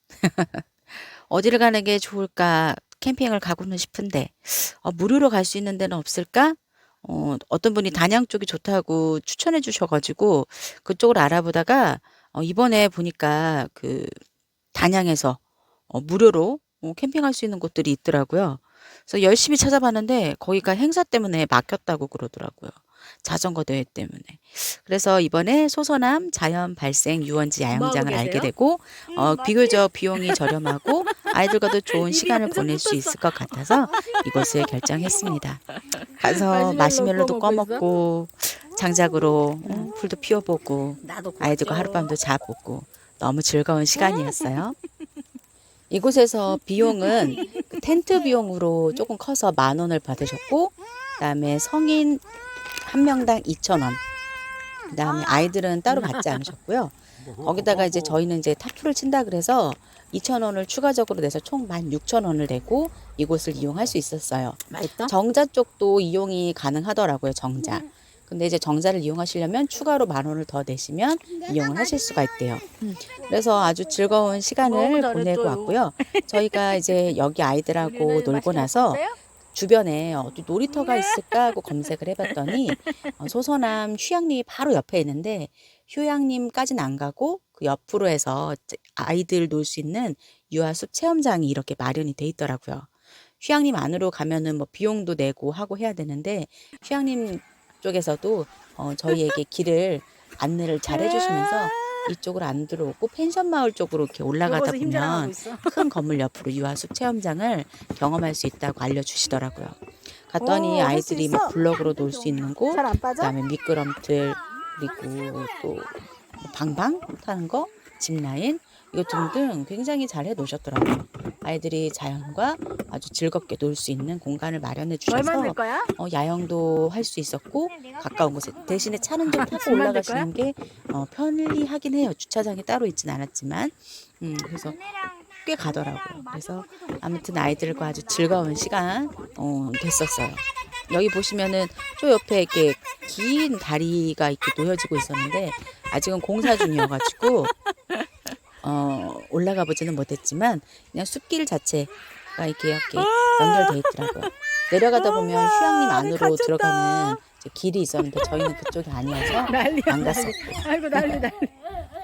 어디를 가는 게 좋을까? 캠핑을 가고는 싶은데 어, 무료로 갈 수 있는 데는 없을까? 어, 어떤 분이 단양 쪽이 좋다고 추천해 주셔가지고 그쪽을 알아보다가 어, 이번에 보니까 그 단양에서 어, 무료로 어, 캠핑할 수 있는 곳들이 있더라고요. 그래서 열심히 찾아봤는데 거기가 행사 때문에 막혔다고 그러더라고요. 자전거 대회 때문에. 그래서 이번에 소서남 자연 발생 유원지 야영장을 알게? 되고 어, 맞지? 비교적 비용이 저렴하고 아이들과도 좋은 시간을 보낼 수. 있을 것 같아서 이곳을 결정했습니다. 가서 마시멜로 마시멜로도 꺼먹고 장작으로 어, 불도 피워보고 나도 아이들과. 하룻밤도 자보고 너무 즐거운 시간이었어요. 이곳에서 비용은 그 텐트 비용으로 조금 커서 만 원을 받으셨고, 그다음에 성인 한 명당 2천 원. 그다음에 아이들은 따로 받지 않으셨고요. 거기다가 이제 저희는 이제 타프를 친다 그래서 2천 원을 추가적으로 내서 총 16,000원을 내고 이곳을 이용할 수 있었어요. 정자 쪽도 이용이 가능하더라고요, 정자. 근데 이제 정자를 이용하시려면 추가로 만 원을 더 내시면 이용을 하실 수가 있대요. 그래서 아주 즐거운 시간을. 보내고 왔고요. 저희가 이제 여기 아이들하고 놀고 나서 주변에 어디 놀이터가 있을까 하고 검색을 해봤더니 어, 소서남 휴양림이 바로 옆에 있는데 휴양림까지는 안 가고 그 옆으로 해서 아이들 놀 수 있는 유아숲 체험장이 이렇게 마련이 돼 있더라고요. 휴양림 안으로 가면은 뭐 비용도 내고 하고 해야 되는데 휴양림 쪽에서도 어, 저희에게 길을 안내를 잘 해주시면서 이쪽으로 안 들어오고 펜션 마을 쪽으로 이렇게 올라가다 보면. 큰 건물 옆으로 유아숲 체험장을 경험할 수 있다고 알려주시더라고요. 갔더니 오, 아이들이 뭐 있어? 블럭으로 놀 수 있는 곳? 그다음에 미끄럼틀 그리고 또뭐 방방 타는 거, 짚라인 이거 등등 굉장히 잘 해놓으셨더라고요. 아이들이 자연과 아주 즐겁게 놀 수 있는 공간을 마련해 주셔서 거야? 어, 야영도 할 수 있었고 가까운 곳에 대신에 차는 좀 타고 집만 올라가시는 게 어, 편리하긴 해요. 주차장이 따로 있진 않았지만 음, 그래서 꽤 가더라고요. 그래서 아무튼 아이들과 아주 즐거운 시간 어, 됐었어요. 여기 보시면은 저 옆에 이렇게 긴 다리가 이렇게 놓여지고 있었는데 아직은 공사 중이어가지고 어, 올라가 보지는 못했지만 그냥 숲길 자체가 이렇게 이렇게 연결돼 있더라고요. 내려가다 보면 휴양림 안으로. 들어가는 길이 있었는데 저희는 그쪽이 아니어서. 안 갔었고 아이고 난리 난리.